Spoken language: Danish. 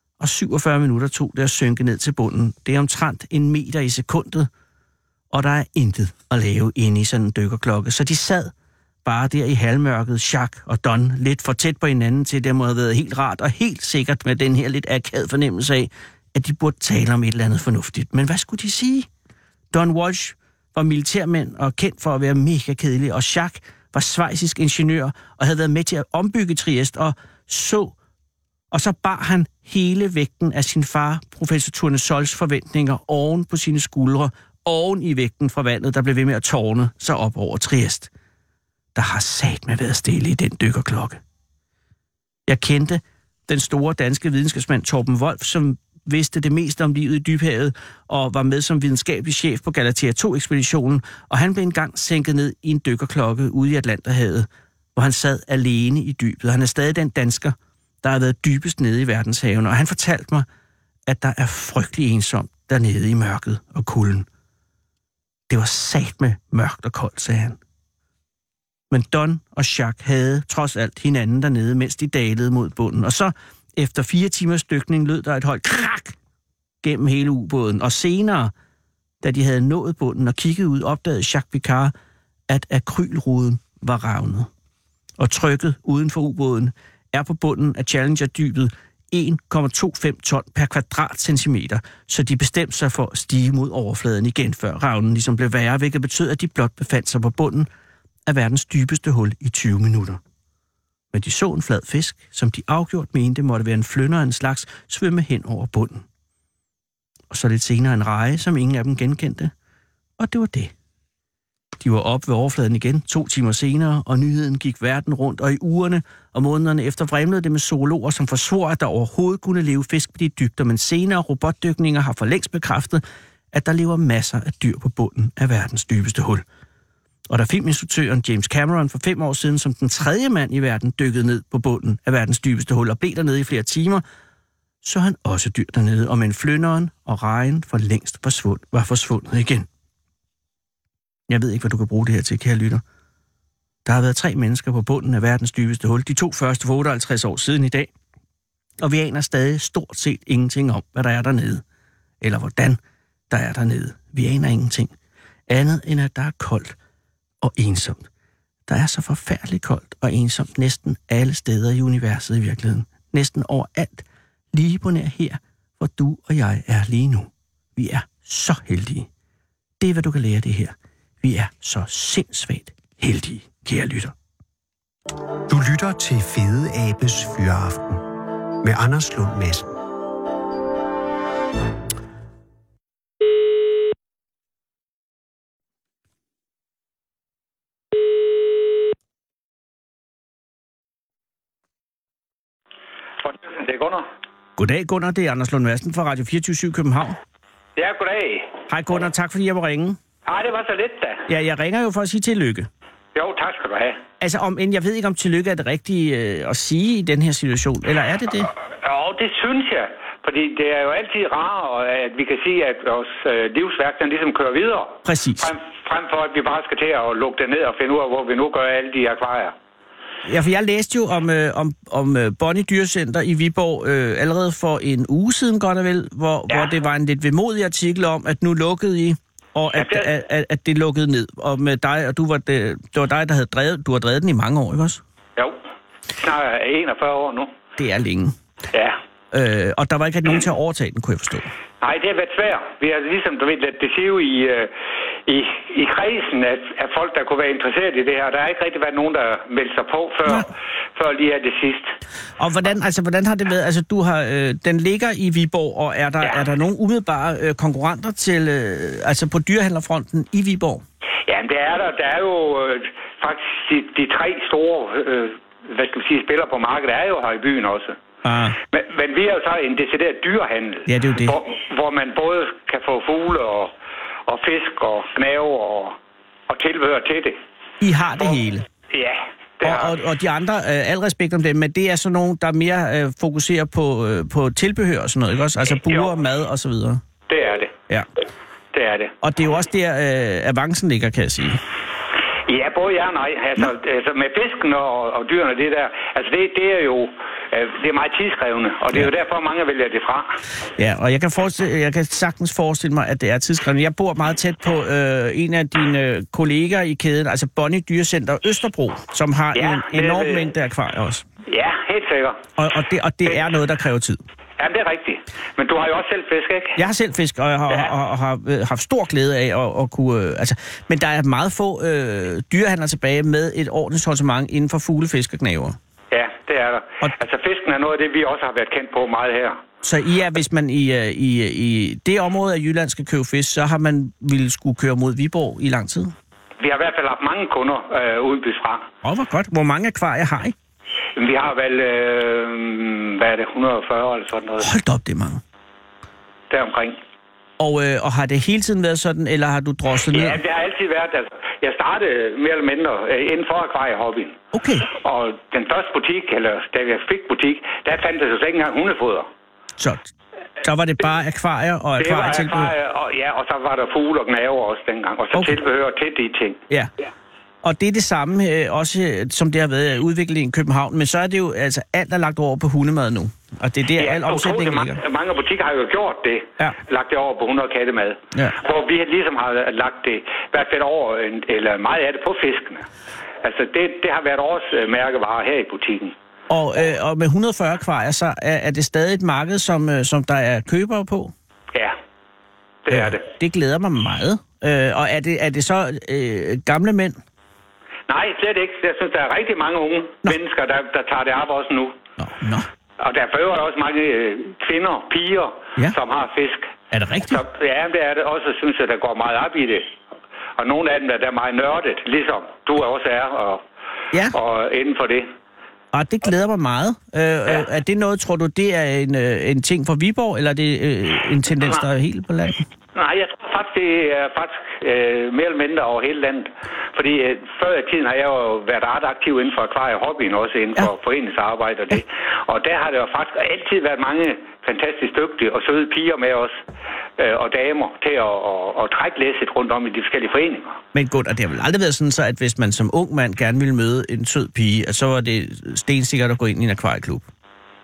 og 47 minutter tog det at synke ned til bunden. Det er omtrent en meter i sekundet, og der er intet at lave inde i sådan en dykkerklokke. Så de sad bare der i halvmørket, Jacques og Don, lidt for tæt på hinanden, til det må have været helt rart og helt sikkert med den her lidt akad fornemmelse af, at de burde tale om et eller andet fornuftigt. Men hvad skulle de sige? Don Walsh var militærmand og kendt for at være mega kedelig, og Jacques var svejsisk ingeniør og havde været med til at ombygge Triest og så, og så bar han hele vægten af sin far, professor Turne Sols forventninger, oven på sine skuldre, oven i vægten fra vandet, der blev ved med at tårne sig op over Triest. Der har sat med været stille i den dykkerklokke. Jeg kendte den store danske videnskabsmand Torben Wolf, som vidste det meste om livet i dybhavet og var med som videnskabelig chef på Galatea 2-ekspeditionen, og han blev engang sænket ned i en dykkerklokke ude i Atlanterhavet, hvor han sad alene i dybet. Han er stadig den dansker, der har været dybest nede i verdenshaven, og han fortalte mig, at der er frygtelig ensomt dernede i mørket og kulden. Det var sat med mørkt og koldt, sagde han. Men Don og Jacques havde trods alt hinanden dernede, mens de dalede mod bunden. Og så, efter fire timers dykning, lød der et højt krak gennem hele ubåden. Og senere, da de havde nået bunden og kigget ud, opdagede Jacques Picard, at akrylruden var ravnet. Og trykket uden for ubåden er på bunden af Challenger-dybet 1,25 ton per kvadratcentimeter, så de bestemte sig for at stige mod overfladen igen, før ravnen ligesom blev værre, hvilket betød, at de blot befandt sig på bunden af verdens dybeste hul i 20 minutter. Men de så en flad fisk, som de afgjort mente måtte være en flynder af en slags, svømme hen over bunden. Og så lidt senere en reje, som ingen af dem genkendte. Og det var det. De var oppe ved overfladen igen to timer senere, og nyheden gik verden rundt, og i ugerne og månederne efter vremlede det med zoologer, som forsvor, at der overhovedet kunne leve fisk på de dybder, men senere robotdykninger har for længst bekræftet, at der lever masser af dyr på bunden af verdens dybeste hul. Og da filminstruktøren James Cameron for fem år siden som den tredje mand i verden dykkede ned på bunden af verdens dybeste hul og blev dernede i flere timer, så han også dyr dernede, og men flynderen og rejen for længst forsvund, var forsvundet igen. Jeg ved ikke, hvad du kan bruge det her til, kære lytter. Der har været tre mennesker på bunden af verdens dybeste hul, de to første for 58 år siden i dag, og vi aner stadig stort set ingenting om, hvad der er dernede, eller hvordan der er dernede. Vi aner ingenting. Andet end, at der er koldt og ensomt. Der er så forfærdeligt koldt og ensomt næsten alle steder i universet i virkeligheden. Næsten overalt. Lige på nær her, hvor du og jeg er lige nu. Vi er så heldige. Det er, hvad du kan lære af det her. Vi er så sindssygt heldige, kære lytter. Du lytter til Fede Abes Fyraften med Anders Lund Madsen. Fornøjelsen, det er Gunnar. Goddag, Gunnar. Det er Anders Lund Madsen fra Radio 24 København. Ja, goddag. Hej, Gunnar. Tak, fordi jeg må ringe. Ej, det var så lidt da. Ja, jeg ringer jo for at sige tillykke. Jo, tak skal du have. Altså, om end jeg ved ikke, om tillykke er det rigtige øh, at sige i den her situation. Eller er det det? Jo, det synes jeg. Fordi det er jo altid rart, at vi kan sige, at vores øh, livsværk, den ligesom kører videre. Præcis. Frem, frem for, at vi bare skal til at lukke det ned og finde ud af, hvor vi nu gør alle de akvarier. Ja, for jeg læste jo om, øh, om, om øh, Bonnie Dyrecenter i Viborg øh, allerede for en uge siden, godt og vel, hvor, ja. Ja. hvor det var en lidt vemodig artikel om, at nu lukkede I, og at, Ja, at, det- at, at det lukkede ned. Og med dig, og du var det, det var dig, der havde drevet, du har drevet den i mange år, ikke også? Jo, snart er jeg 41 år nu. Det er længe. Ja. Øh, og der var ikke rigtig nogen til at overtage den, kunne jeg forstå. Nej, det har været svært. Vi har ligesom, du ved, lidt det sive i, øh, i, i kredsen af, af folk, der kunne være interesseret i det her. Der har ikke rigtig været nogen, der meldte sig på før, Nej. før lige af det sidste. Og hvordan, altså, hvordan har det været? Altså, du har, øh, den ligger i Viborg, og er der, ja. Ja. er der nogen umiddelbare øh, konkurrenter til, øh, altså på dyrehandlerfronten i Viborg? Jamen, det er der. Der er jo øh, faktisk de, de tre store, øh, hvad skal man sige, spillere på markedet, er jo her i byen også. Ah. Men, men vi er jo så en decideret dyrehandel. Ja, det er jo det. Hvor, hvor man både kan få fugle og, og fisk og knave og, og tilbehør til det. I har det hele. Ja, det Og, har og, vi. og de andre, øh, al respekt om dem, men det er sådan nogen, der mere øh, fokuserer på, øh, på tilbehør og sådan noget, ikke også? Altså buer, Jo. mad og så videre. det er det. Ja. Det er det. Og det er jo også der, øh, avancen ligger, kan jeg sige. Ja, både ja og nej. Altså, altså med fisken og, og dyrene, det der, altså det, det er jo øh, det er meget tidskrævende, og det er jo derfor, mange vælger det fra. Ja, og jeg kan, forestille, jeg kan sagtens forestille mig, at det er tidskrævende. Jeg bor meget tæt på øh, en af dine øh, kolleger i kæden, altså Bonnie Dyrecenter Østerbro, som har Ja, ja, en det- enorm det- mængde akvarier også. Ja, helt sikkert. Og, og, det, og det er noget, der kræver tid. Ja, det er rigtigt. Men du har jo også selv fisk, ikke? Jeg har selv fisk, og jeg har, ja. Ja. og, og har øh, haft stor glæde af at, at kunne... Øh, altså, men der er meget få øh, dyrehandler tilbage med et ordentligt sortiment inden for fugle, fisk og knæver. Ja, det er der. Og- Altså, fisken er noget af det, vi også har været kendt på meget her. Så I er, hvis man i, øh, i, i det område af Jylland skal købe fisk, så har man ville skulle køre mod Viborg i lang tid. Vi har i hvert fald haft mange kunder øh, udenbys fra. Åh, hvor godt. Hvor mange akvarier har I? Vi har vel, øh, hvad er det, 140 eller sådan noget, Hold da op, det er mange. deromkring. Og, øh, og har det hele tiden været sådan, eller har du drosset Ja, ned? det har altid været, altså, jeg startede mere eller mindre øh, inden for akvariehobbyen. Okay, Og den første butik, eller da jeg fik butik, der fandt der så slet ikke engang hundefoder. så så var det bare akvarier og Det var akvarietilbud. akvarie, og, ja, og så var der fugle og gnaver også dengang, og så Okay. okay. tilbehør til de ting. Ja. Og det er det samme, øh, også øh, som det har været øh, udviklet i København, men så er det jo altså alt, der er lagt over på hundemad nu. Og det er der, ja, al utrolig omsætningen ligger. mange, mange butikker har jo gjort det. Ja. Lagt det over på 100 kattemad. Ja. Hvor vi ligesom har lagt det, i hvert fald over, en- eller meget af det på fiskene. Altså, det, det har været vores øh, mærkevare her i butikken. Og, øh, og med 140 akvarier, så er, er det stadig et marked, som, øh, som der er købere på. Ja, det er det. Det glæder mig meget. Øh, og er det, er det så øh, gamle mænd? Nej, slet ikke. Jeg synes, der er rigtig mange unge Nå. mennesker, der, der tager det op også nu. Nå, nå. Og der er for øvrigt også mange øh, kvinder, piger, Ja. ja. som har fisk. Er det rigtigt? Så ja, det er det også, synes jeg, der går meget op i det. Og nogle af dem er der er meget nørdet, ligesom du også er, og, Ja. og inden for det. Og Ah, det glæder mig meget. Øh, ja. Er det noget, tror du, det er en, øh, en ting for Viborg, eller er det øh, en tendens, der er helt på landet? Nej, jeg tror faktisk, det er faktisk øh, mere eller mindre over hele landet. Fordi øh, før i tiden har jeg jo været ret aktiv inden for akvariehobbyen, også inden for ja. foreningsarbejde og det. Og der har der jo faktisk altid været mange fantastisk dygtige og søde piger med os, øh, og damer, til at, at, at trække læsset rundt om i de forskellige foreninger. Men godt, og det har vel aldrig været sådan, så, at hvis man som ung mand gerne ville møde en sød pige, at så var det stensikkert at gå ind i en akvarieklub.